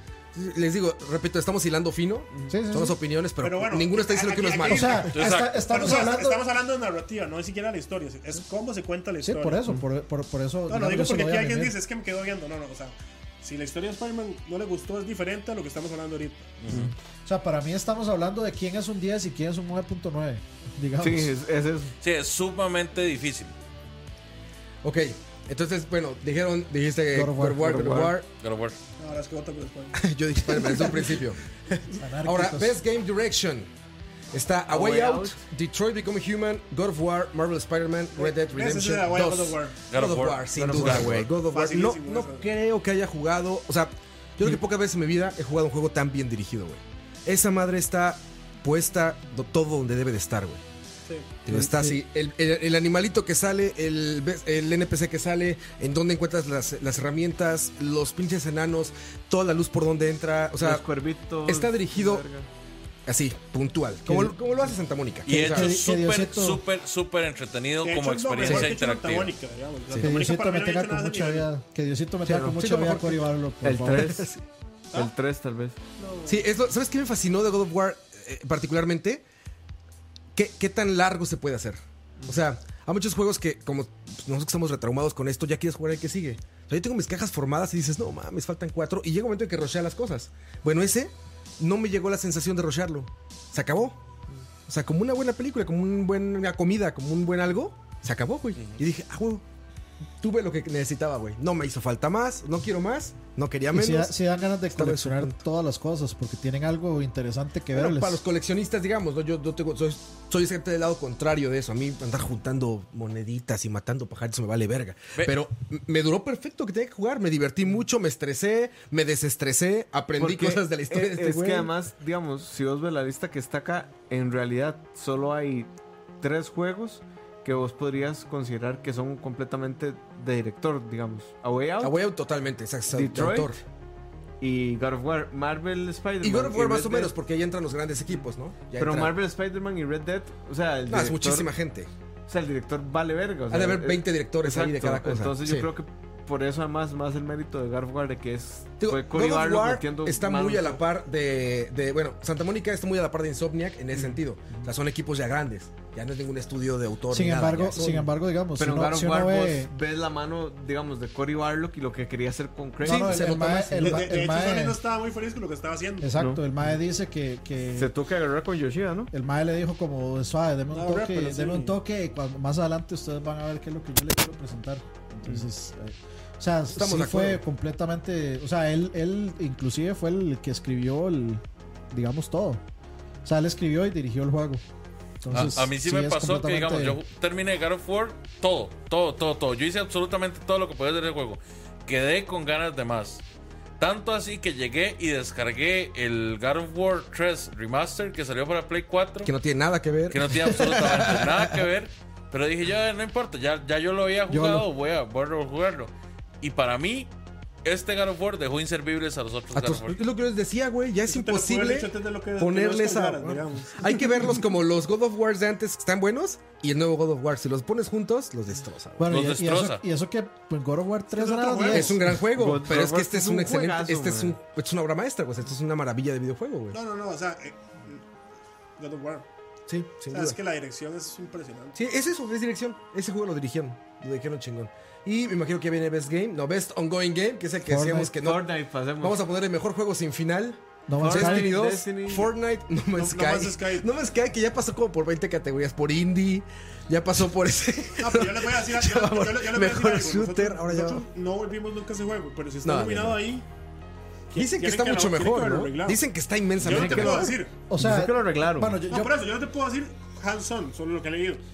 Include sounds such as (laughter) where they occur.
Les digo, repito, estamos hilando fino. Sí, sí, Son las sí. opiniones, pero, Pero bueno, ninguno está diciendo que uno es aquí- malo. O sea, Entonces, hasta- ah, Pero, o estamos sea, hablando... estamos hablando de narrativa, no ni siquiera la historia, es cómo se cuenta la Sí, historia. por eso, por, por, por eso... No, no digamos, digo yo se porque lo doy aquí a alguien Mimir. dice, es que me quedo viendo. No, no, o sea, si la historia de Spider-Man no le gustó, es diferente a lo que estamos hablando ahorita. O sea, para mí estamos hablando de quién es un 10 y quién es un 9.9, digamos. Sí, es, es eso. Sí, es sumamente difícil. Ok, Entonces, bueno, dijeron, dijiste God of War, God of War, God of God of War. War. God of War. Ahora es que voto por Spider-Man. Yo dije Spider-Man desde un principio. Ahora, Best Game Direction. Está A Way, Way Out, Out. Detroit Become Human, God of War, Marvel Spider-Man, Red Dead Ese Redemption sí era guay, 2. God of War. God of War, God sin of duda, War. güey. God of War. No, Facilísimo no eso. creo que haya jugado. O sea, yo creo que pocas veces en mi vida he jugado un juego tan bien dirigido, güey. Esa madre está puesta do- todo donde debe de estar, güey. Sí. Digo, Está así, el, el- el animalito que sale, el, ves- el NPC que sale, en dónde encuentras las, las herramientas, los pinches enanos, toda la luz por donde entra, o sea, Los cuervitos. está dirigido- verga. así, puntual, como, lo- como lo hace Santa Mónica. Y O hecho sea, que- que súper, Diosito- súper, súper entretenido De como hecho, es lo mejor que experiencia ha hecho interactiva. Antagónica, digamos. Que Antagónica Diosito para me mí no ha tenga hecho con nada mucha de nivel. vida. Que Diosito me Sí, tenga no. con Sí, mucha lo mejor que- vida, Cory Barlow, por El favor. 3. (laughs) El 3, tal vez. Sí, es lo- ¿sabes qué me fascinó de God of War eh, particularmente? ¿Qué, ¿Qué tan largo se puede hacer? O sea, hay muchos juegos que, como pues, nosotros que estamos retraumados con esto, ya quieres jugar el que sigue. O sea, yo tengo mis cajas formadas y dices, no mames, faltan cuatro. Y llega un momento en que rochea las cosas. Bueno, ese no me llegó la sensación de rocharlo. Se acabó. O sea, como una buena película, como una buena comida, como un buen algo, se acabó, güey. Y dije, ah, huevo. Tuve lo que necesitaba, güey. No me hizo falta más, no quiero más, no quería Y menos. si, da- si dan ganas de Estaba en su coleccionar punto. todas las cosas porque tienen algo interesante que Bueno, verles. para los coleccionistas, digamos, ¿no? yo, yo tengo- soy, soy gente del lado contrario de eso. A mí andar juntando moneditas y matando pajaritos me vale verga. Ve- Pero m- me duró perfecto que tenía que jugar. Me divertí mucho, me estresé, me desestresé, aprendí Porque cosas de la historia es, de este es güey. que además, digamos, si vos ves la lista que está acá, en realidad solo hay tres juegos que vos podrías considerar que son completamente de director, digamos. A Way Out Ah, güey, totalmente, es- es Detroit, autor. y God of War, Marvel Spider-Man. Y God of War Red más o Dead. menos, porque ahí entran los grandes equipos, ¿no? Ya Pero entra- Marvel Spider-Man y Red Dead, o sea, el No, es director- muchísima gente. O sea, el director vale verga. o Ha de sea, haber es- 20 directores ahí de Exacto, cada cosa. Entonces yo Sí. creo que por eso además más el mérito de God of War de que es Digo, fue God Cory of Barlow War metiendo está manos. muy a la par de, de- Bueno, Santa Mónica está muy a la par de Insomniac en ese sentido. O sea, son equipos ya grandes. Ya no es ningún estudio de autor. sin ni nada, embargo, ya son- sin embargo, digamos, Pero si en God uno, of si War uno vos ve... ves la mano, digamos, de Cory Barlock y lo que quería hacer con Craig. No, no, se el, nota el mae, más. el, De- ma- de- De el hecho, Sony mae- no estaba muy feliz con lo que estaba haciendo. Exacto, el mae dice que... que Se tuvo que agarrar con Yoshida, ¿no? El mae le dijo como, suave, deme un No, toque, rápido, deme sí. un toque, y cuando, más adelante ustedes van a ver qué es lo que yo les quiero presentar. Entonces, Mm. eh, o sea, Estamos sí de fue acuerdo. completamente, o sea, él, él inclusive fue el que escribió el, digamos, todo. O sea, él escribió y dirigió el juego. A, Entonces, a mí sí, me es pasó que, digamos, yo completamente- terminé God of War todo, todo, todo, todo. Yo hice absolutamente todo lo que podía hacer el juego. Quedé con ganas de más. Tanto así que llegué y descargué el God of War 3 Remaster que salió para Play 4, Que no tiene nada que ver. que no tiene absolutamente nada que ver. Pero dije, ya no importa, ya, ya yo lo había jugado, voy a volver a jugarlo. Y para mí, este God of War dejó inservibles a los otros A God tus- of War. es lo que yo les decía, güey. Ya es Eso te lo puedo haber imposible dicho antes de lo que- que no ponerles a. descargaras, digamos. (laughs) Hay que verlos como los God of Wars de antes que están buenos y el nuevo God of War. Si los pones juntos, los destroza. güey. Bueno, pues, Los y, y eso, destroza. y eso que pues, God of War 3 Es otro era juego. 10. Es un gran juego, God pero of es que War este es es un un excelente. juegazo, este es, un, güey. es una obra maestra, pues. Esto es una maravilla de videojuego, güey. No, no, no, o sea, eh, God of War. Sí, O sin sea, duda. es que la dirección es impresionante. Sí, es eso, es dirección. Ese juego lo dirigieron. Lo dirigieron chingón. Y me imagino que viene Best Game. No, Best Ongoing Game, que es el que Fortnite. decíamos que Eh, no. Fortnite, pasemos. Vamos a poner el mejor juego sin final. No Man's Fortnite, Destiny 2, Destiny. Fortnite, No Man's No- No Man's Sky. Sky. No Man's Sky, que ya pasó como por 20 categorías. Por indie, ya pasó por ese. Ah, (laughs) pero yo les voy a decir yo- yo- yo les voy a decir Mejor algo. Nosotros- shooter, ahora ya nosotros No volvimos nunca a ese juego, pero si está No, nominado no. ahí. Dicen que tienen está lo- mucho tienen que mejor, haberlo ¿no? arreglado. Dicen que está Yo no inmensamente te mejor. puedo decir. O sea, Dice que lo arreglaron. Bueno, yo, No, yo- por eso, yo no te puedo decir hands on, solo lo que he leído.